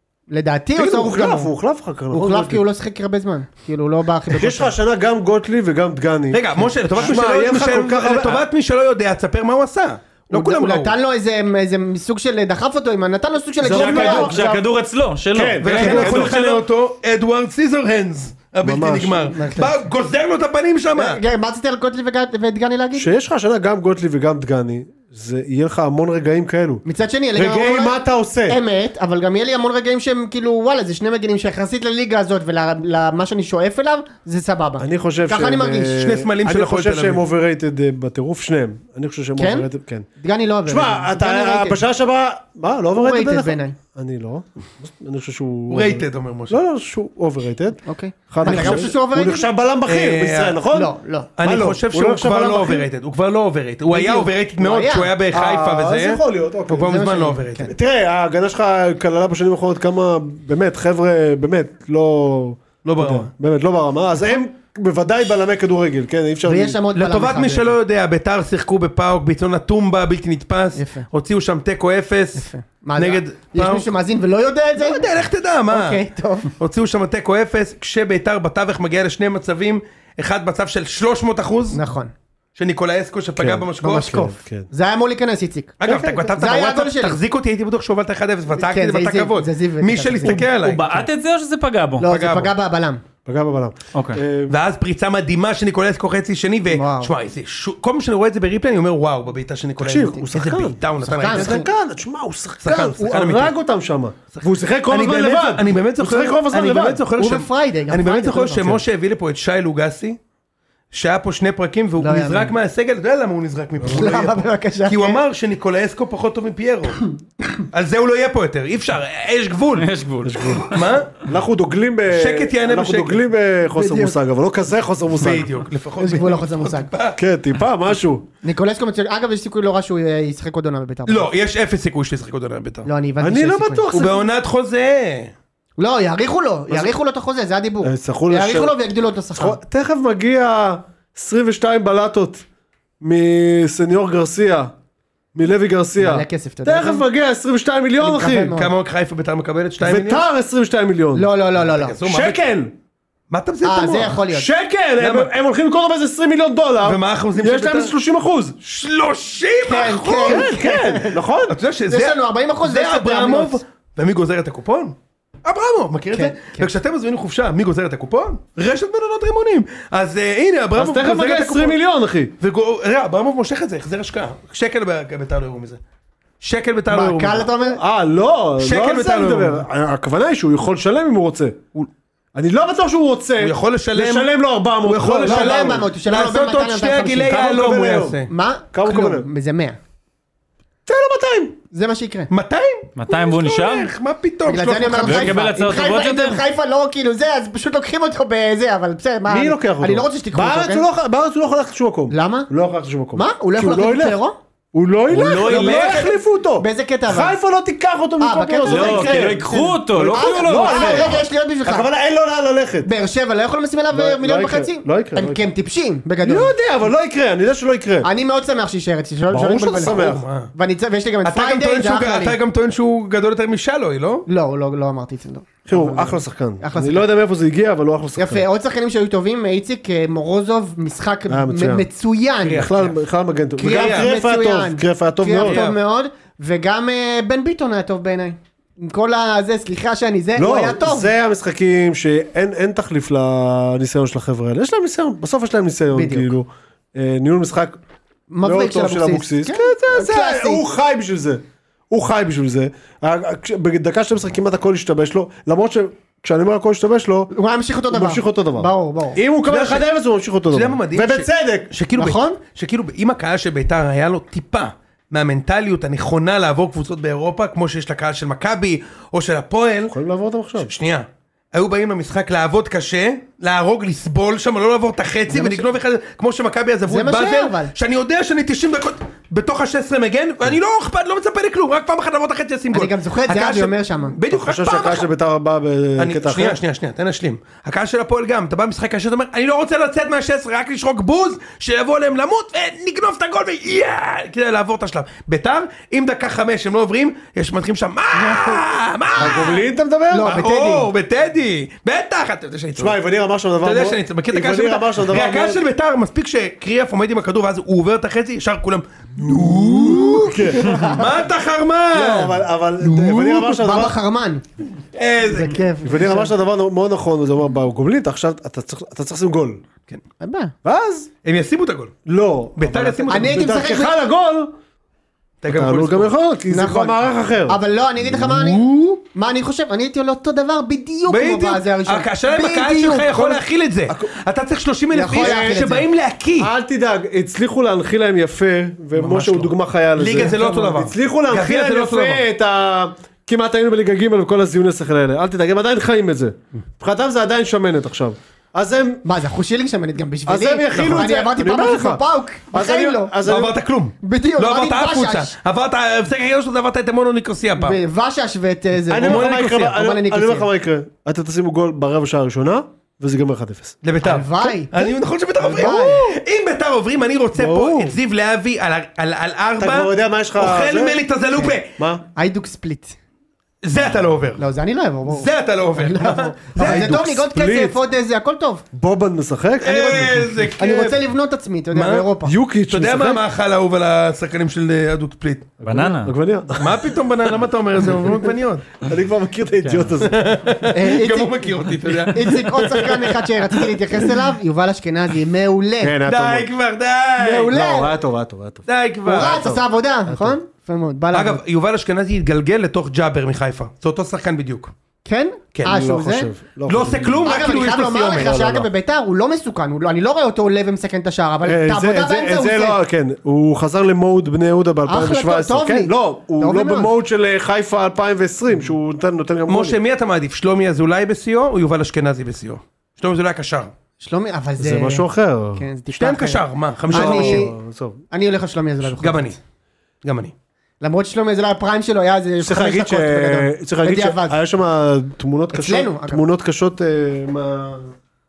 לדעתי הוא תגיד, כאילו, הוא שרוף הוחלף, הוא גמור. הוחלף אחר כך. הוא הוחלף כי הוא לא שיחק הרבה זמן. כאילו הוא לא בא הכי יש לך השנה גם גוטליב וגם דגני. רגע, משה, לטובת מי שמע, שלא- יהיה לך מי כל כך שלא- הרבה- לטובת מי שלא יודע, תספר מה הוא עשה. לא כולם הוא ראו. נתן לו איזה איזה סוג של, דחף אותו, עם- נתן לו סוג של אגרוף כשהכדור- מרוח. כשהכדור אצלו, שלו. כן, ולכן הוא יכול הכדור לכנות שלו. אותו אדוארד סיזר הנדס, הבלתי ממש. נגמר. בהחלט. בא, גוזר לו את הפנים שם. רגע, כן, מה רצית על גוטליב וגד- ואת גני להגיד? שיש לך השנה גם גוטליב וגם דגני, זה יהיה לך המון רגעים כאלו. מצד שני, אלה גם רגעי המון- מה אתה עושה? אמת, אבל גם יהיה לי המון רגעים שהם כאילו וואלה זה שני מגנים שיחסית לליגה הזאת ולמה שאני שואף אליו זה סבבה. אני חושב שהם... ככה אני מרגיש. אה, שני סמלים של אני הפועל חושב תל שהם אביב. אוברייטד אה, בטירוף, שניהם. אני חושב שהם כן? אוברייטד, כן. דגני לא עובר. תשמע, אתה- דגני רייטד. בשעה שבה... מה, לא אוברייטד overrated בעיניך? בעיניי. אני לא. אני חושב שהוא... הוא רייטד אומר משה. לא, לא, שהוא אוברייטד. אוקיי. אחד, אתה אני גם חושב- חושב שהוא הוא overrated? נחשב בלם בכיר אה, בישראל, נכון? לא, לא. מה אני לא? חושב הוא לא שהוא נחשב כבר בלם לא בכיר? אוברייטד, הוא כבר לא אוברייטד, הוא היה בדיוק. אוברייטד הוא מאוד היה. כשהוא היה בחיפה אה, וזה, אז יכול להיות, אוקיי. הוא כבר זה מה מזמן שאני- לא אוברייטד. תראה, ההגנה שלך כללה בשנים האחרונות כמה, באמת, חבר'ה, באמת, לא... לא ברמה. באמת, לא ברמה, אז הם בוודאי בלמי כדורגל, כן, אי אפשר... ויש שם עוד בלם לטובת אחד. מי שלא יודע, ביתר שיחקו בפאוק, בעיתון הטומבה הבלתי נתפס, יפה. הוציאו שם תיקו אפס, יפה. מה, נגד יש פאוק. מישהו שמאזין ולא יודע את זה? לא יודע, לך תדע, מה. אוקיי, טוב. הוציאו שם תיקו אפס, כשביתר בתווך מגיע לשני מצבים, אחד מצב של 300 אחוז, נכון. של ניקולאסקו שפגע כן, במשקוף. במשקוף. אוקיי, כן, כן. זה היה אמור להיכנס איציק. אגב, אתה כתבת זה היה הגול בוואטסאפ, שלי. תחזיק אותי, הייתי בטוח שהובלת 1-0, וצעקתי כן, את זה זה בתא זיו, כאילו כבוד. זה זיו מי ותקע, זה שהסתכל זיו. עליי. הוא בעט את זה או שזה פגע בו? לא, זה פגע פגע בבלם. פגע בבלם. אוקיי. אה, ואז פריצה מדהימה של ניקולסקו חצי שני, וואו. ושמע, איזה ש... כל פעם שאני רואה את זה בריפלי, אני אומר וואו, בבעיטה של ניקולסקו. תקשיב, הוא שחקן. איזה בעיטה הוא נתן שחקן, להם. שחקן. שחקן, תשמע, הוא שחקן, שחקן, הוא שחקן אמיתי. הרג אותם שם. והוא שיחק כל אני הזמן באמת- לבד. אני באמת הוא זוכר, שיחק כל הזמן אני לבד. באמת זוכר, הוא ש- ופריידי, גם אני באמת פריידי, זוכר אותו דבר. שמשה הביא לפה את שי לוגסי, שהיה פה שני פרקים והוא לא נזרק יאמן. מהסגל, אתה יודע למה הוא נזרק מפה? הוא לא יהיה למה, פה. בבקשה? כי הוא אמר שניקולסקו פחות טוב מפיירו. על זה הוא לא יהיה פה יותר, אי אפשר, יש גבול. יש גבול. מה? אנחנו דוגלים ב... שקט יענה אנחנו בשקט. דוגלים בחוסר בדיוק. מושג, אבל לא כזה חוסר מושג. בדיוק, לפחות. יש גבול לחוסר מושג. כן, טיפה, משהו. ניקולסקו מצוין. אגב, יש סיכוי לא רע שהוא אה, ישחק עוד עונה בביתר. לא, יש אפס סיכוי שישחק עוד עונה בית"ר. לא, אני הבנתי אני שיש לא סיכוי. בטוח. הוא זה- בעונת חוזה. לא, יאריכו לו, יאריכו לו את החוזה, זה הדיבור. אה, יצטרכו יאריכו לאשר. לו ויגדילו לו את השכר. תכף מגיע 22 בלטות מסניור גרסיה, מלוי גרסיה. מלא כסף, אתה יודע. תכף מגיע 22 מיליון, אני אחי. מקווה מאוד. כמה חיפה בית"ר מקבלת? 2 מיליון? ביתר 22 מיליון. לא, לא, לא, לא, לא. תעשו מה- שקל! מה אתה מזיז את אה, המוח? זה יכול להיות. שקל! הם- למה? הם הולכים למכור אותו באיזה 20 מיליון דולר. ומה האחוזים של יש להם בית"ר? 30 אחוז. 30 כן, אחוז! כן. כן, נכון? אתה יודע שזה... יש לנו 40 אחוז, זה אברמוב. ומי גוזר את הקופון? אברמוב, מכיר את כן, זה? וכשאתם מזמינים חופשה, מי גוזר את הקופון? רשת מלונות רימונים. אז אה, הנה, אז אברמוב תכף גוזר מגיע את 20 הקופון. מיליון, אחי. וגו- ראה, אברמוב מושך את זה, החזר השקעה. שקל ב- בית"ר לא יראו מזה. שקל בית"ר לא מה, יראו מזה. קל אתה אומר? אה, לא, שקל לא על זה בית"ר אני לא מדבר. יאומן. הכוונה היא שהוא יכול לשלם אם הוא רוצה. אני לא בטוח שהוא רוצה. הוא יכול לשלם- לשלם לו 400. הוא יכול לא, לא, לשלם, לא, אמרתי, שלם לו בין לעשות עוד 200, שני 250. עגילי כמה הוא יהלום הוא מקבל היום? יעשה. מה? כמה הוא כלום. מקבל? זה 100. תן לו 200. זה מה שיקרה. 200? 200 והוא הוא נשאר? הולך, מה פתאום? בגלל זה אני אומר 350. חיפה. הוא יקבל אם הצעות חיפה- טובות אם יותר? חיפה לא כאילו זה, אז פשוט לוקחים אותו בזה, אבל בסדר, מה... מי לוקח אותו? אני לא רוצה שתיקחו אותו, בארץ כן? הוא לא יכול- בארץ הוא לא יכול ללכת לשום מקום. למה? הוא לא יכול ללכת לשום מקום. מה? הוא לא כי יכול להחליף את ילך. פיירו? הוא לא ילך, לא גם לא ילך. יחליפו אותו. באיזה קטע אבל? אה, חיפה לא תיקח אותו במקום בקטע הזה פלוס. לא, יקרה. כי לא ייקחו אותו, לא אה, כאילו לא... לא, רוצה. אני- רגע, יש לי עוד בשבילך. הכוונה אין לו לאן ללכת. באר שבע לא יכול לשים עליו לא- מיליון לא יקרה, וחצי? לא יקרה, הם- לא כי הם טיפשים, לא בגדול. יודע, אבל לא יקרה, אני יודע שלא יקרה. אני מאוד שמח שיישאר אצלי, שלא- שלא ברור שאתה נתבלבל. שמח. ואני צ- ויש לי גם את אתה גם פריידי, טוען זה שהוא- אחלה לי. אתה גם טוען שהוא גדול יותר משלוי, לא? לא, לא לא אמרתי את זה. לא. תראו, הוא אחלה שחקן. אחלה אני שחקן. לא יודע מאיפה זה הגיע, אבל הוא אחלה שחקן. אוקיי. יפה, אוקיי, עוד שחקנים שהיו טובים, איציק אה, מורוזוב, משחק היה מ- אה, מצוין. מצוין. בכלל, בכלל מגן טוב. וגם קריאף קריאף היה מצוין. טוב, קריאף היה טוב קריאף מאוד. מאוד, וגם אה, בן ביטון היה טוב בעיניי. עם כל הזה, סליחה שאני זה, הוא לא, היה טוב. זה המשחקים שאין אין תחליף לניסיון של החבר'ה האלה. יש להם ניסיון, בסוף יש להם ניסיון, בדיוק. כאילו. אה, ניהול משחק מאוד מבריק טוב של אבוקסיס. כן, זה- זה- קלאסי. הוא חי בשביל זה. הוא חי בשביל זה. ה- כש- בדקה 12 כמעט הכל השתבש לו, למרות שכשאני אומר הכל השתבש לו, הוא היה ממשיך אותו הוא דבר. ממשיך אותו דבר. ברור, ברור. אם הוא אתה קבל יודע 1-0 הוא ממשיך אותו אתה דבר. יודע מה מדהים? ובצדק. שכאילו, נכון? נכון? שכאילו אם הקהל של ביתר היה לו טיפה מהמנטליות הנכונה לעבור קבוצות באירופה, כמו שיש לקהל של מכבי או של הפועל, יכולים לעבור אותם עכשיו. אה, שנייה, היו באים למשחק לעבוד קשה, להרוג, לסבול שם, לא לעבור את החצי ולגנוב אחד, כמו שמכבי אז עברו זה את מה שהיה, באזל, אבל. שאני יודע שאני 90 דקות בתוך ה-16 מגן, ואני לא אכפת, לא מצפה לכלום, רק פעם אחת לעבור את החצי לשים אני גול. גם זוכר את הקהל זהבי של- אומר שמה. בדיוק, אני רק חושב פעם שהקהל אחת. של ביתר בא אני- בקטע אחר. שנייה, שנייה, שנייה, תן להשלים. הקהל של הפועל גם, אתה בא במשחק קשה, אתה אומר, אני לא רוצה לצאת מה-16, רק לשרוק בוז, שיבוא עליהם למות, ונגנוב את הגול, ויאה, כדי לעבור את השלב. ביתר, אם דקה חמש הם לא עוברים, יש מתחילים שם, מה? מה? בלי אה, אתה מדבר? לא, בטדי. ברור, בטדי, בטח, אתה יודע שאני תשמע, צודק. איווניר אמר שם דבר... אתה יודע מאוד- שאני צודק, מכיר את הקהל של איווניר אמר שם ביתר? דבר... הרי הקהל מאוד- של ביתר, מספיק שקריאף עומד עם הכדור, ואז הוא עובר את החצי, ישר כולם, נו, כן. מה אתה אה. לא, חרמן? אבל- אבל איווניר אמר שם דבר... בבא חרמן. איזה זה כן- כיף. איווניר אמר שם דבר מאוד נכון, וזה אומר, בגובלין אתה עכשיו, אתה צריך אתה צריך לשים גול. אין בעיה. ואז, הם ישימו את הגול. לא. ביתר אבל- ישימו את אני הייתי לא משחק... בדרכך ב- לגול, אתה אתה יכול עלול גם לספור. יכול, כי זה כבר נכון. מערך אחר. אבל לא, אני אגיד לך מה אני... מה אני חושב, אני הייתי עולה אותו דבר בדיוק כמו בדיוק, בזה הראשון. אה, רק השאלה אם הקהל בדיוק. שלך יכול כל- להכיל את זה. אתה צריך 30 אלף יכול להכיל איש את זה. אה, שבאים להקיא. אל תדאג, הצליחו להנחיל להם יפה, ומשה הוא לא. דוגמה חיה לזה. ליגה זה לא אותו דבר. הצליחו להנחיל גביע זה להם לא אותו דבר. יפה את ה... כמעט היינו בליגה ג' וכל הזיוני שכל האלה. אל תדאג, הם עדיין חיים את זה. מבחינתם זה עדיין שמנת עכשיו. אז הם... מה, זה אחוז שלי שמנת גם בשבילי. נכון, אז הם יכילו את זה. אני עברתי אני פעם אומר אחת לך. בפאוק, אז בחיים אני- לא. אז לא אני- עברת כלום. בדיוק, לא אמרתי עברת אף פשש. קבוצה. עברת, בסגר הראשון שלך עברת את מונו ניקוסי הפעם. ושש ואת אה, זה. אני אומר לך מה הומני יקרה, כוסיה, הומני אני- אני אומר לך כוסיה. מה יקרה. אתם תשימו גול ברבע שעה הראשונה, וזה ייגמר 1-0. לביתר. הלוואי. אני נכון שביתר עוברים. ברור. אם ביתר עוברים, אני רוצה פה ברור. את זיו להבי על- על על ארבע. כבר יודע מה יש לך, אוכל זה? מלי את הזלופה. מה? היידוק ספליט. זה אתה לא עובר. לא, זה אני לא אעבור. ברור. זה אתה לא עובר. לא אעבור. אבל זה טוב, נגעות ספליט. כן. כסף, עוד איזה, הכל טוב. בובן משחק? אה, אני רואה- איזה כיף. אני רוצה לבנות עצמי, אתה יודע, מה? באירופה. יוקיץ' אתה יודע מה משחק? המאכל האהוב על השחקנים של אה, הדוד פליט? בננה. עגבניה. מה פתאום בננה? למה אתה אומר את זה? אומרים עגבניות. אני כבר מכיר את האידיוט הזה. אה, איציק- גם הוא מכיר אותי, אתה יודע. איציק, עוד שחקן אחד שרציתי להתייחס אליו, יובל אשכנזי, מעולה. כן, היה טוב. די מאוד. כבר, די. מעולה. לא, הוא היה טוב, היה טוב, היה טוב. די הוא כבר. רץ, עשה עבודה, אה, נכון? יפה מאוד, בא לעבוד. אגב, יובל אשכנזי התגלגל לתוך ג'אבר מחיפה. זה אותו שחקן בדיוק. כן? כן, אה, אני לא שהוא זה? חושב. לא עושה כלום, רק אגב, כאילו אני יש חייב לו לומר סיומת. לך שאגב לא. בביתר הוא לא מסוכן, הוא לא- אני לא רואה אותו עולה ומסכן את השער, אבל את אה, זה- העבודה זה- באמצע הוא זה לא, עושה. כן, הוא חזר למוד בני יהודה אחלה, ב-2017, טוב לי. כן, לא, טוב הוא לי לא מאוד. במוד של אה, חיפה 2020, שהוא נותן- נותן גם גולים. משה, מי אתה מעדיף? שלומי אזולאי בשיאו או יובל אשכנזי בשיאו? שלומי אזולאי הקשר. שלומי, אבל זה... זה משהו אחר. כן, זה טיפה שתיהם אחרת. קשר, מה? חמישה אני- חמישים. לא, עזוב. אני הולך על שלומי אזולאי. בכל גם זאת. אני. גם אני. למרות ששלומי אזולאי הפריים שלו היה איזה חמש צריך להגיד ש... דקות. בגדול. צריך להגיד בדיעבד. שהיה שם תמונות קשות, אצלנו, אגב. תמונות קשות אה, מה-